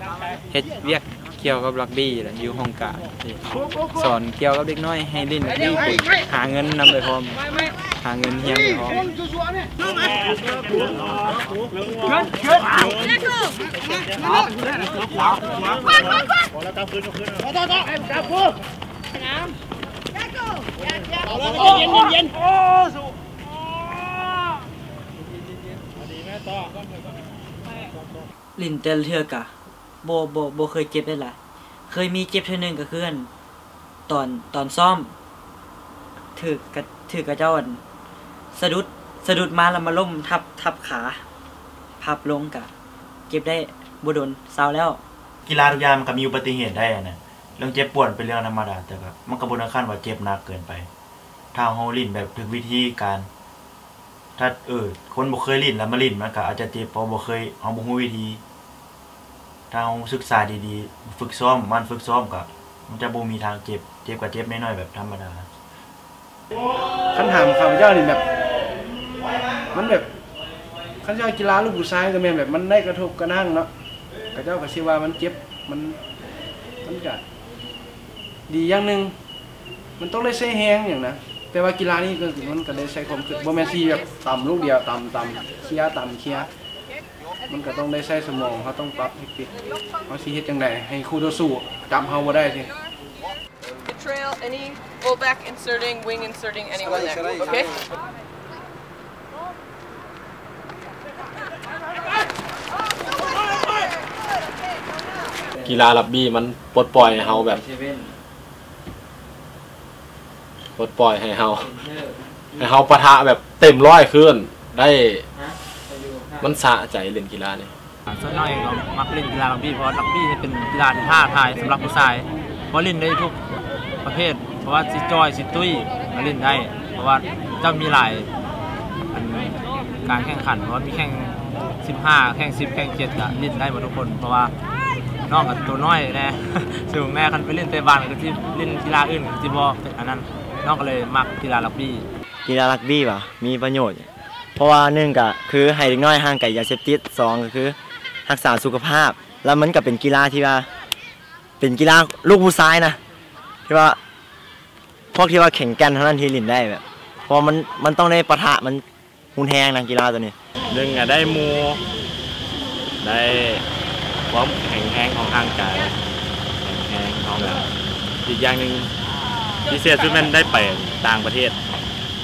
เฮ็ดเวียก กี่ยวกับรักบี้แหละอยู่ห้องการสอนเกี่ยวกับเด็กน้อยให้เล่นรักบี้นหาเงินนำไปพร้อมหาเงินเฮียงไปพร้อมลินแต่ลเทือกะ บ่บ่บ่เคยเจ็บได้ล่ะ เคยมีเจ็บเทื่อหนึงก็คืออันตอนตอนซ่อม ถือกกะถือกระเจ้าอันสะดุดสะดุดมาแล้วมาล้มทับทับขาพับลงกะเจ็บได้บ่โดนเซาแล้ว กีฬาทุกอย่างมันก็มีอุบัติเหตุได้นะเรื่องเจ็บปวดเป็นเรื่องธรรมดาแต่แบบมันก็บ่ถึงขั้นว่าเจ็บหนักเกินไปถ้าเฮาลิ้นแบบถึกวิธีการ ถ้าเออคนบ่เคยลิ้นแล้วมาลิ้นมันก็อาจจะเจ็บเพราะบ่เคยเฮาบ่ฮู้วิธี ถ้าเฮาศึกษาดีๆ ฝึกซ้อมมันฝึกซ้อมก็มันจะบ่มีทางเจ็บเจ็บก็เจ็บน้อยๆแบบธรรมดาคันถามข้าพเจ้านี่แบบ มันแบบคันเจ้ากีฬาลูกผู้ชายก็แม่นแบบมันได้กระทบกระทั่งเนาะกระเจ้าก็สิว่ามันเจ็บมันมันก็ดีอย่างหนึ่งมันต้องได้ใช้แฮงอย่างนะแต่ว่ากีฬานี่ก็มันก็ได้ใช้ความคิดบ่แม่นสิแบบต่ำลูกเดียวต่ำต่ำเคลียร์ต่ำเคลียร์ มันก็ต้องได้ใช้สมองเขาต้องปรับให้ปิดเขาสิเฮ็ดจังไดให้คู่ต่อสู้จำเฮาบ่ได้สิ the trail any fullback inserting wing inserting anyone there okay กีฬาลับบี้มันปลดปล่อยให้เฮาแบบปลดปล่อยให้เฮาให้เฮาปะทะแบบเต็มร้อยขึ้นได้ มันสะใจเล่นกีฬานี่ส่วนน้อยก็มักเล่นกีฬารักบี้เพราะรักบี้นี่เป็นกีฬาที่ท้าทายสำหรับผู้ชาย เพราะเล่นได้ทุกประเภท เพราะว่าสิจอยสิตุ้ยมาเล่นได้ เพราะว่าเจ้ามีหลายอันการแข่งขัน เพราะว่ามีแข่ง 15 แข่ง 10 แข่ง7ก็เล่นได้หมดทุกคน เพราะว่าน้องกับตัวน้อยแน่สูงแน่คันไปเล่นเตะบอลก็ที่เล่นกีฬาอื่นก็สิบ่เป็นอันนั้นน้องก็เลยมักกีฬารักบี้ กีฬารักบี้ป่ะมีประโยชน์ เพราะว่าหนึ่งก็คือให้เด็กน้อยห่างไกลยาเสพติดสองก็คือรักษาสุขภาพ แล้วมันก็เป็นกีฬาที่ว่า เป็นกีฬาลูกผู้ชายนะที่ว่าพวกที่ว่าแข่งกันเท่านั้นที่เลินได้แบบเพราะมันมันต้องได้ปะทะมันหุนแหงนะกีฬาตัวนี้หนึ่งอะได้หมูได้ความแข็งแรงของร่างกายแข็งแรงของแบบอีกอย่างหนึ่งพิเศษสุดมันได้ไปต่างประเทศ